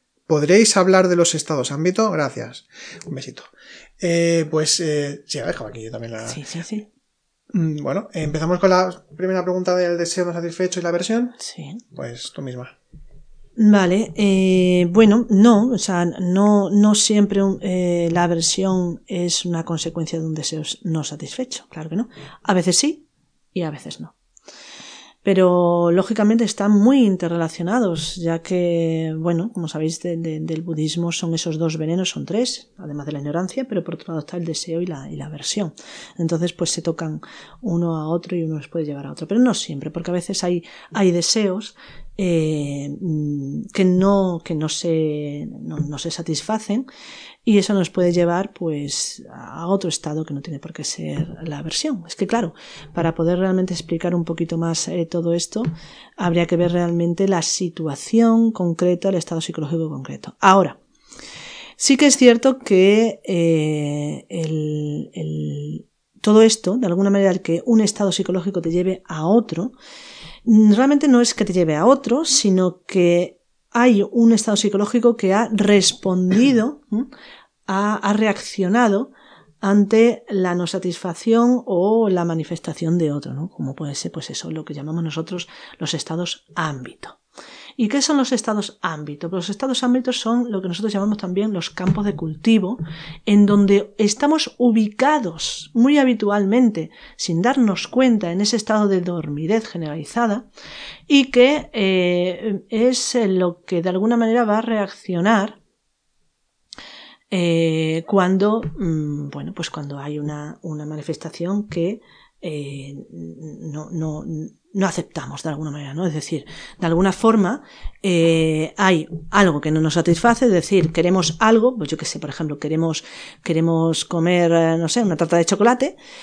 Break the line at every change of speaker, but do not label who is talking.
¿Podréis hablar de los estados ámbito? Gracias. Un besito. Eh, pues, eh, sí, dejo aquí yo también la...
Sí, sí, sí.
Bueno, empezamos con la primera pregunta del deseo no satisfecho y la aversión.
Sí.
Pues tú misma.
Vale, eh, bueno, no, o sea, no, no siempre eh, la aversión es una consecuencia de un deseo no satisfecho, claro que no. A veces sí y a veces no. Pero lógicamente están muy interrelacionados, ya que, bueno, como sabéis, de, de, del budismo son esos dos venenos, son tres, además de la ignorancia, pero por otro lado está el deseo y la, y la aversión. Entonces, pues se tocan uno a otro y uno les puede llevar a otro, pero no siempre, porque a veces hay, hay deseos eh, que no que no se no, se satisfacen y eso nos puede llevar pues a otro estado que no tiene por qué ser la aversión es que claro para poder realmente explicar un poquito más eh, todo esto habría que ver realmente la situación concreta el estado psicológico concreto. Ahora sí que es cierto que eh, el, el, todo esto de alguna manera que un estado psicológico te lleve a otro realmente no es que te lleve a otro, sino que hay un estado psicológico que ha respondido, ha, ha reaccionado ante la no satisfacción o la manifestación de otro, ¿no? Como puede ser, pues eso, lo que llamamos nosotros los estados ámbito. ¿Y qué son los estados ámbito? Pues los estados ámbitos son lo que nosotros llamamos también los campos de cultivo, en donde estamos ubicados muy habitualmente, sin darnos cuenta, en ese estado de dormidez generalizada, y que eh, es lo que de alguna manera va a reaccionar eh, cuando, mmm, bueno, pues cuando hay una, una manifestación que eh, no, no aceptamos de alguna manera, ¿no? Es decir, de alguna forma eh, hay algo que no nos satisface, es decir, queremos algo, pues yo que sé, por ejemplo, queremos, queremos comer, eh, no sé, una tarta de chocolate